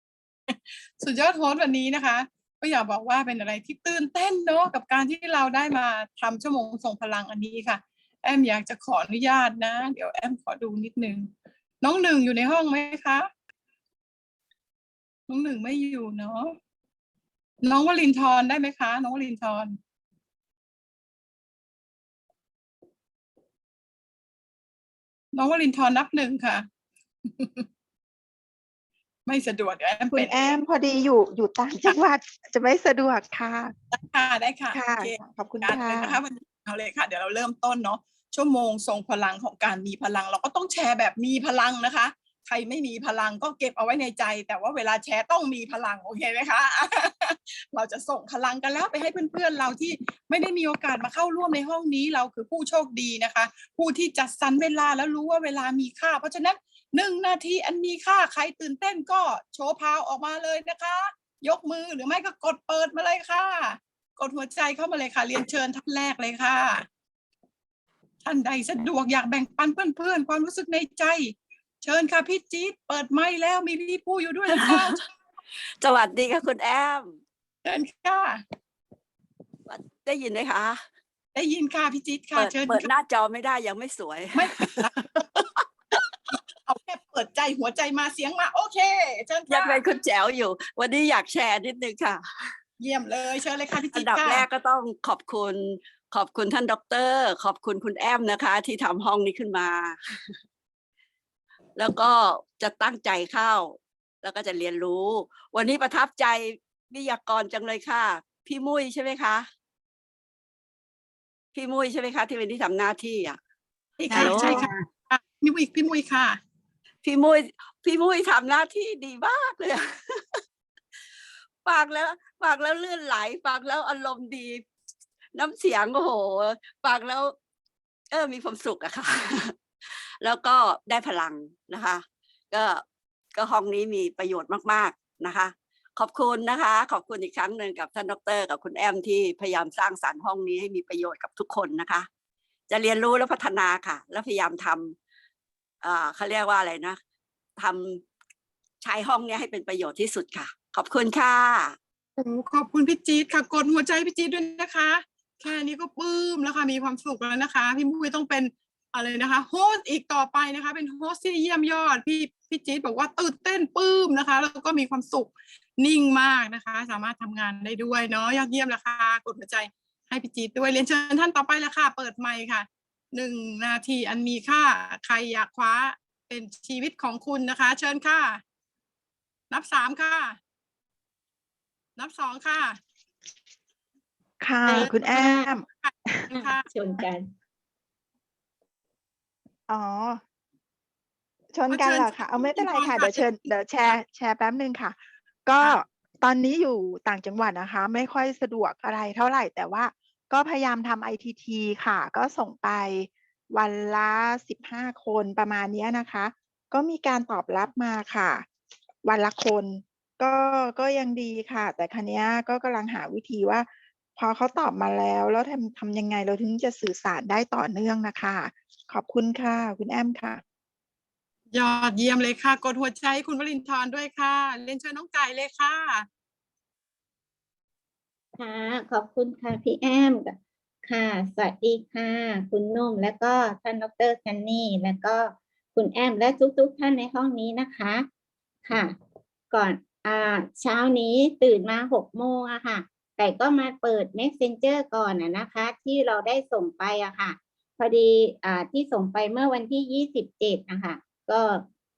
สุดยอดโฮสต์วันนี้นะคะ ก็อยากบอกว่าเป็นอะไรที่ตื่นเต้นเนาะกับการที่เราได้มาทำชั่วโมงส่งพลังอันนี้ค่ะ แอมอยากจะขออนุญาตนะ เดี๋ยวแอมขอดูนิดนึง น้องหนึ่งอยู่ในห้องไหมคะ น้องหนึ่งไม่อยู่เนาะน้องวลินทร์ได้ไหมคะ น้องวลินทร์น้องวลินทร์นับหนึ่งค่ะ ไม่สะดวกเดี๋ยวแอมคุเป็ณนแอมพอดีอยู่อยู่ต่างจังหวัดจะไม่สะดวกค่ะ ค่ะได้ค่ะค่ะ โอเคขอบคุณการค่ะเลยนะคะวันนี้เอาเลยค่ะ เดี๋ยวเราเริ่มต้นเนาะชั่วโมงทรงพลังของการมีพลัง เราก็ต้องแชร์แบบมีพลังนะคะ ใครไม่มีพลังก็เก็บเอาไว้ในใจ แต่ว่าเวลาแชร์ต้องมีพลังโอเคไหมคะ เราจะส่งพลังกันแล้วไปให้เพื่อนๆเราที่ไม่ได้มีโอกาสมาเข้าร่วมในห้องนี้เราคือผู้โชคดีนะคะ ผู้ที่จัดสรรเวลาแล้วรู้ว่าเวลามีค่า เพราะฉะนั้น หนึ่งนาทีอันมีค่าใครตื่นเต้นก็โชว์พาวออกมาเลยนะคะ ยกมือหรือไม่ก็กดเปิดมาเลยค่ะ กดหัวใจเข้ามาเลยค่ะ เรียนเชิญท่านแรกเลยค่ะ ท่านใดสะดวกอยากแบ่งปันเพื่อนๆ ความรู้สึกในใจ เชิญค่ะพี่จี๊ดเปิดไมค์แล้วมีพี่ผู้อยู่ด้วยนะคะสวัสดีค่ะคุณแอมเชิญค่ะได้ยินไหมคะได้ยินค่ะพี่จี๊ดค่ะเปิดเชิญเปิดหค่ะน้าจอไม่ได้ยังไม่สวยไม่ เอาแค่เปิดใจหัวใจมาเสียงมา โอเคเชิญยังค่ะเป็นคุณแจ๋วอยู่ วันนี้อยากแชร์นิดนึงค่ะ เยี่ยมเลยเชิญเลยค่ะพี่อัจี๊นดดับค่ะแรกก็ต้องขอบคุณ ขอบคุณท่านด็อกเตอร์ ขอบคุณคุณแอมนะคะ ที่ทำห้องนี้ขึ้นมา แล้วก็จะตั้งใจเข้า แล้วก็จะเรียนรู้ วันนี้ประทับใจวิทยากรจังเลยค่ะ พี่มุ้ยใช่ไหมคะพี่มุ้ยใช่ไหมคะที่เป็นที่ทำหน้าที่อะนี่ค่ะฮัลโหลใช่ค่ะอะพี่มุ้ยพี่มุ้ยค่ะ พี่มุ้ยพี่มุ้ยทำหน้าที่ดีมากเลยฟังแล้วฟังแล้วเลื่อนไหลฟังแล้วอารมณ์ดี น้ำเสียงโอ้โหฟังแล้ว เออ มีความสุขอะค่ะ แล้วก็ได้พลังนะคะ ก็ก็ห้องนี้มีประโยชน์มากๆนะคะ ขอบคุณนะคะ ขอบคุณอีกครั้งหนึ่งกับท่านดร กับคุณแอมที่พยายามสร้างสรรค์ห้องนี้ให้มีประโยชน์กับทุกคนนะคะ จะเรียนรู้และพัฒนาค่ะ แล้วพยายามทำอ่า เขาเรียกว่าอะไรนะทำใช้ห้องเนี้ยให้เป็นประโยชน์ที่สุดค่ะ ขอบคุณค่ะโอ้ขอบคุณพี่จี๊ดค่ะกดหัวใจพี่จี๊ดด้วยนะคะ แค่นี้ก็ปลื้มแล้วค่ะมีความสุขแล้วนะคะ พี่มุ้ยต้องเป็นอะไรนะคะโฮสอีกต่อไปนะคะ เป็นโฮสที่เยี่ยมยอด พี่พี่จี๊ดบอกว่าตื่นเต้นปลื้มนะคะ แล้วก็มีความสุขนิ่งมากนะคะ สามารถทำงานได้ด้วยเนาะยอดเยี่ยมแล้วค่ะกดหัวใจให้พี่จี๊ดด้วยเรียนเชิญท่านต่อไปแล้วค่ะ เปิดไมค์ค่ะ หนึ่งนาทีอันมีค่าใครอยากคว้าเป็นชีวิตของคุณนะคะ เชิญค่ะ นับสามค่ะ นับสองค่ะ ค่ะ คุณแอม ค่ะ ชนกัน อ๋อ ชนกันเหรอคะ เอาไม่เป็นไรค่ะ เดี๋ยวเชิญ เดี๋ยวแชร์แชร์แป๊บหนึ่งค่ะ ก็ตอนนี้อยู่ต่างจังหวัดนะคะ ไม่ค่อยสะดวกอะไรเท่าไหร่แต่ว่า ก็พยายามทำ ITT ค่ะ ก็ส่งไปวันละสิบห้าคนประมาณนี้นะคะ ก็มีการตอบรับมาค่ะ วันละคน ก็ก็ยังดีค่ะ แต่ครั้นี้ก็กำลังหาวิธีว่า พอเขาตอบมาแล้ว แล้วทำทำยังไงเราถึงจะสื่อสารได้ต่อเนื่องนะคะ ขอบคุณค่ะ คุณแอมค่ะ ยอดเยี่ยมเลยค่ะ กดหัวใจคุณวรินทร์ด้วยค่ะเรียนเชิญน้องไก่เลยค่ะ ค่ะ ขอบคุณค่ะพี่แอมค่ะ สวัสดีค่ะ คุณนุ่มแล้วก็ท่านดรซันนี่แล้วก็คุณแอมและทุกๆท่านในห้องนี้นะคะ ค่ะ ก่อนอ่าเช้านี้ตื่นมาหกโมงอะค่ะ แต่ก็มาเปิด messenger ก่อนอะนะคะ ที่เราได้ส่งไปอะค่ะ พอดีอ่าที่ส่งไปเมื่อวันที่ยี่สิบเจ็ดนะคะก็